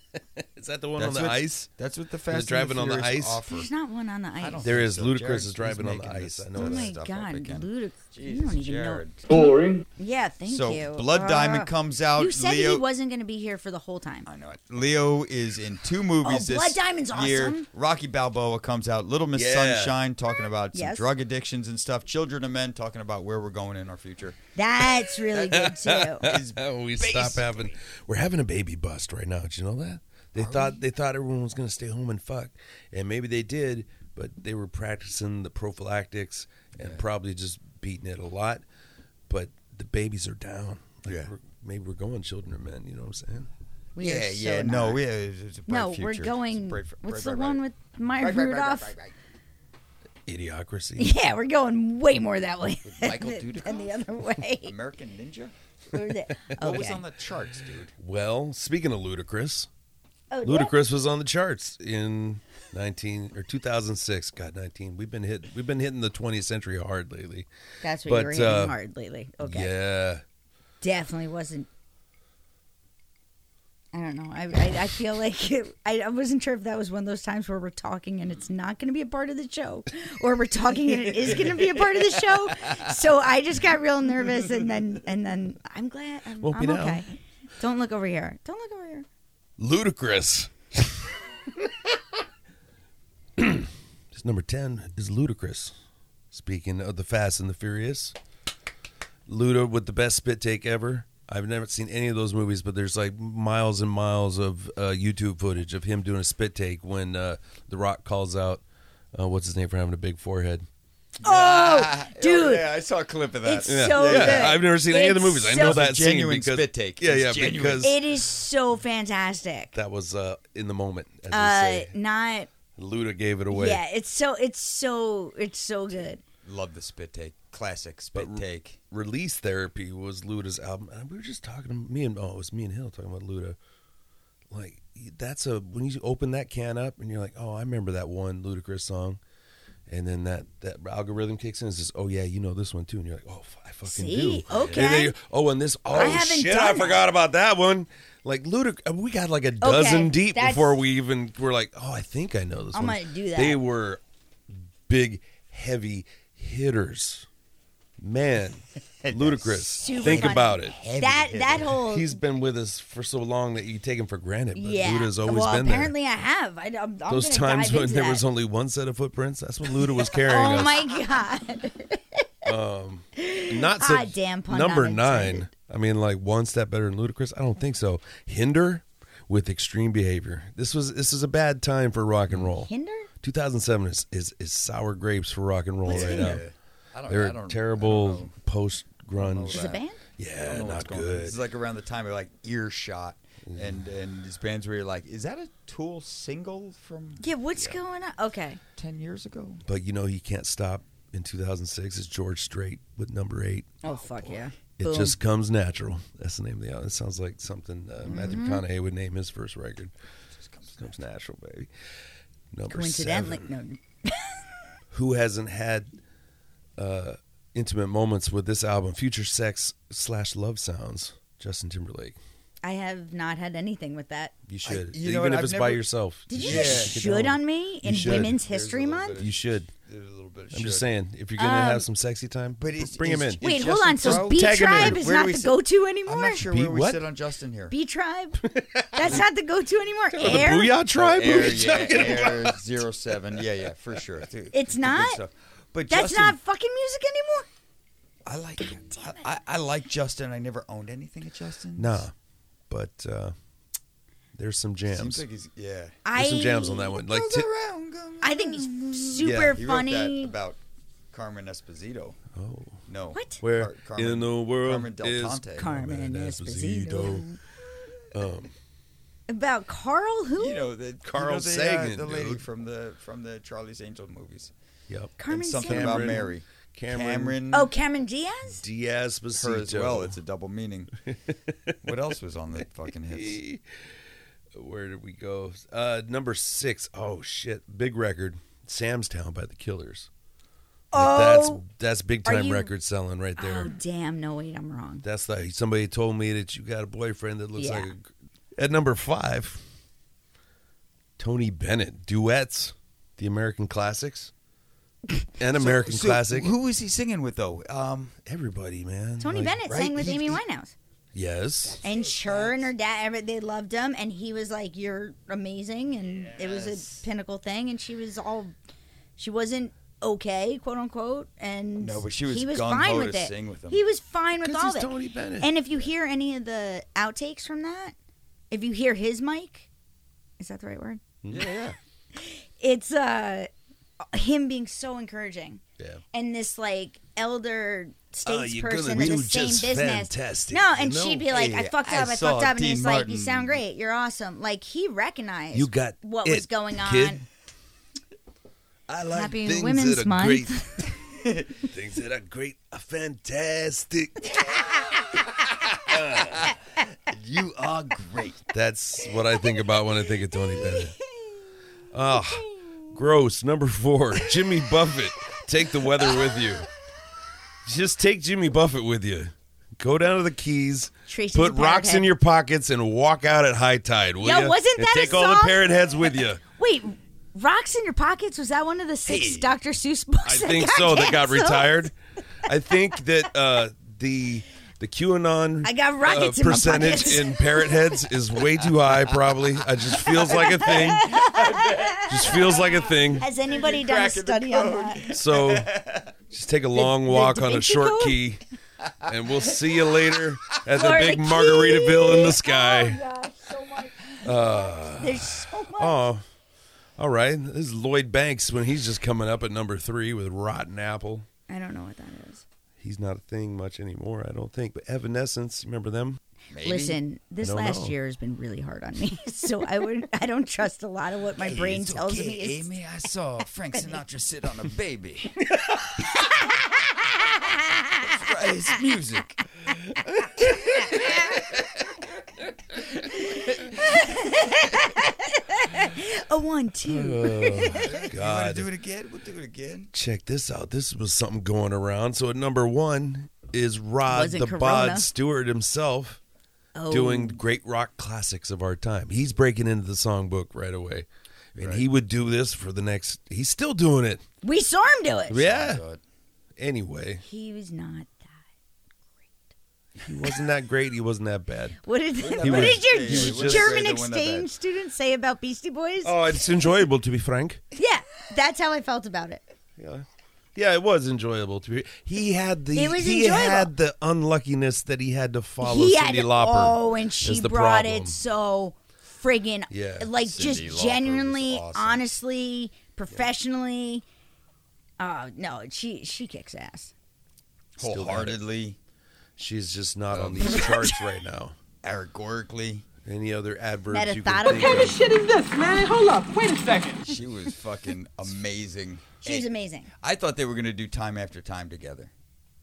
Is that the one That's on the what- ice? That's what the fast driving and on the the Furious ice? Offer. There's not one on the ice. don't There is. So, Ludacris Jared, is driving he's on the making ice. this I know Oh stuff my up god, again. ludicrous! you Jesus, don't even Jared. Boring. know. Yeah, thank so you. Blood Uh, Diamond comes out. You said Leo, he wasn't gonna be here for the whole time. I know it. Leo is in two movies Oh, this Blood Diamond's year. awesome. Rocky Balboa comes out. Little Miss Yeah. Sunshine talking about some Yes. drug addictions and stuff. Children of Men talking about where we're going in our future. That's really good too. Is Oh, we stop having. We're having a baby bust right now. Did you know that? They thought they thought everyone was going to stay home and fuck, and maybe they did, but they were practicing the prophylactics and probably just beating it a lot. But the babies are down. Like Yeah. we're, maybe we're going children or men. You know what I'm saying? We are yeah, so yeah, not. no, yeah, it's, it's a bright No, we're future. going. It's bright- bright, what's bright, the bright. one with Maya Right, right, right, Rudolph? right, right, Idiocracy. Yeah, we're going way more that way. Michael than- Dudikoff? than the other right. way. American Ninja. Or the- What was okay. on the charts, dude? well, speaking of ludicrous, Oh, yeah. Ludacris was on the charts in 19 or 2006. God, 19. We've been hit. We've been hitting the 20th century hard lately. That's what but, you were hitting uh, hard lately. Okay, Yeah. definitely wasn't. I don't know. I I, I feel like it, I, I wasn't sure if that was one of those times where we're talking and it's not going to be a part of the show, or we're talking and it is going to be a part of the show. So I just got real nervous, and then and then I'm glad I'm, Won't be I'm now. okay. Don't look over here. Don't look over here. Ludicrous. His number 10 is Ludicrous. Speaking of the Fast and the Furious, Luda with the best spit take ever. I've never seen any of those movies, but there's like miles and miles of uh, YouTube footage of him doing a spit take when uh, The Rock calls out, uh, what's his name for having a big forehead? Oh, dude. yeah, I saw a clip of that. It's so yeah, good. I've never seen any of the It's movies. I so- know that scene genuine because- spit take. Yeah, It's yeah, genuine. because It is so fantastic. that was uh, in the moment. As they Uh, say. not Luda gave it away. yeah. It's so it's so it's so good. Love the spit take. Classic spit But- take. Release Therapy was Luda's album. And we were just talking to me and oh, it was me and Hill talking about Luda. Like that's a when you open that can up and you're like, oh, I remember that one Ludacris song, and then that that algorithm kicks in and says, oh yeah, you know this one too, and you're like, oh, f- I fucking See? do. And Okay. then you- oh, and this. Oh I haven't shit, done I that. forgot about that one. Like Ludac, we got like a dozen deep that's- before we even were like, oh, I think I know this. I'm one. gonna do that. They were big, heavy hitters. Man, ludicrous. Super Think funny. about it. that that whole He's been with us for so long that you take him for granted. But yeah. Luda's always well, been apparently I have. I, am there. Those times when there was only one set of footprints, that's when Luda was carrying Oh us. my god! Not so, Ah, damn pun, number not nine. intended. I mean, like one step better than Ludacris. I don't think so. Hinder with extreme behavior. This was this is a bad time for rock and roll. Hinder? 2007 is, is, is sour grapes for rock and roll right now. I don't, I They're don't, I don't terrible know. post grunge. She's a band. I don't Yeah, know what's not going on. This good. Mm. is like around the time of like earshot and and these bands where you're like, is that a Tool single from Yeah, what's going on? Okay, ten years ago? But you know, he can't stop in 2006 is George Strait with number eight. Oh, fuck yeah. It Boom. just comes natural. That's the name of the album. It sounds like something uh, Matthew Mm-hmm. McConaughey would name his first record. Just comes, natural, baby. Number coincidentally. seven. No, Who hasn't had uh, intimate moments with this album? Future Sex slash Love Sounds. Justin Timberlake. I have not had anything with that. You should, you know even what, if I've it's by never- yourself. Did you you Yeah. just should should download on me in You should. Women's There's a History little Month? Um, bit it. You should. There's a little bit of I'm just should. saying, if you're gonna have some sexy time, But it's, bring him in. it's- Wait, it's hold Justin on. So Timberlake. B tag him in. Tribe is Where do not we the sit? go to I'm anymore. not sure Be where we what? sit on Justin here. B Tribe? That's not the go to anymore. the Air? Booyah Tribe. Air, What are you yeah, talking about? Air 07. Yeah, yeah, for sure. Dude, It's good not? stuff. But That's Justin, not fucking music anymore? I like. I, I like Justin. I never owned anything at Justin. Nah, but uh, there's some Seems jams. like he's yeah. I, There's some jams on that one. Like Goes ti- around, goes I think around. he's super He wrote that funny. about Carmen Esposito. oh, No. What? where Car- in the world Carmen Del is Conte. Carmen Esposito. Um, About Carl who? You know the Carl you know, the, uh, Sagan, the lady dude. from the from the Charlie's Angel movies. yep. And Carmen something Sagan. about Cameron- Mary. Cameron- Oh, Cameron Diaz? Diaz her as well. It's a double meaning. what else was on the fucking hits? where did we go? Uh, number six. Oh shit! Big record. Sam's Town by the Killers. Oh. that's that's big Are time you- record selling right there. Oh, damn. No, wait, I'm wrong. That's like somebody told me that you got a boyfriend that looks Yeah. like a. gr- At number five, Tony Bennett duets, the American classics, and American So- so classic. Who was he singing with though? Um, Everybody, man. Tony Like, Bennett right? sang with He- Amy he- Winehouse. Yes, And sure, and her dad, every- they loved him, and he was like, "You're amazing," and it was a pinnacle thing. And she was all, she wasn't okay, quote unquote, and No, but she was he was gung-ho fine to with it. sing with him. He was fine with 'Cause all he's of it. Tony Bennett. And if you hear any of the outtakes from that, if you hear his mic, is that the right word? yeah, yeah. It's uh him being so encouraging, yeah. and this like elder Oh, statesperson you're gonna in the do same just business. fantastic. No, you and know? she'd be like, "I Hey, fucked I up, I, saw fucked up," and Dean he's like, Martin. "You sound great, you're awesome." Like he recognized "You got what it, was going on. kid. I like Happy things Women's that are Month. great. things that are great are fantastic. You are great. That's what I think about when I think of Tony Bennett. Ah, gross. Number four, Jimmy Buffett. Take the weather with you. Just take Jimmy Buffett with you. Go down to the Keys, Tracy's a put parrot rocks in head. your pockets, and walk out at high tide. Will Yo, ya? wasn't And that a take all the song? parrot heads with you. Wait, rocks in your pockets was that one of the six Hey. Dr. Seuss books? I that think got so. That got canceled? retired. I think that uh, the the QAnon uh, I got rockets in my percentage pockets. in parrot heads is way too high. Probably, it just feels like a thing. just feels like a thing. Has anybody done a study on that? So, just take a long the walk Da on a Vinci short Code? key, and we'll see you later at the Or big the Oh, key. Margaritaville in the sky. Gosh, so much. There's so much. Oh, all right. This is Lloyd Banks when he's just coming up at number three with Rotten Apple. I don't know what that is. he's not a thing much anymore, I don't think. But Evanescence, you remember them? Maybe. Listen, this don't last know. year has been really hard on me, so I would I don't trust a lot of what my brain It's tells okay, me. Is, Amy, I saw Frank Sinatra sit on a baby. It's music. a one, Uh, two. Want to God, do it again? We'll do it again. check this out. This was something going around. So at number one is Rod Wasn't the Corona. Bod Stewart himself Oh. doing great rock classics of our time. He's breaking into the songbook right away. And he would do this for the next. He's still doing it. We saw him do it. Yeah. But Anyway, He was not that. he wasn't that great. He wasn't that bad. What did He what was- did your he was just- German They went that exchange bad. student say about Beastie Boys? Oh, it's enjoyable to be frank. Yeah, that's how I felt about it. Yeah. Yeah, it was enjoyable to be. He had the It was he enjoyable. had the unluckiness that he had to follow he Cindy had, Lauper. Oh, and she is the brought problem. it so friggin' Yeah, like Cyndi Lauper just was genuinely, awesome. honestly, professionally. Oh no, she she kicks ass. Still got it. wholeheartedly, She's just not Oh, on these charts right now. allegorically. Any other adverbs you Metathodical. can What kind of think of? shit is this, man? Hold up. Wait a second. She was fucking amazing. She was amazing. I thought they were gonna do time after time together.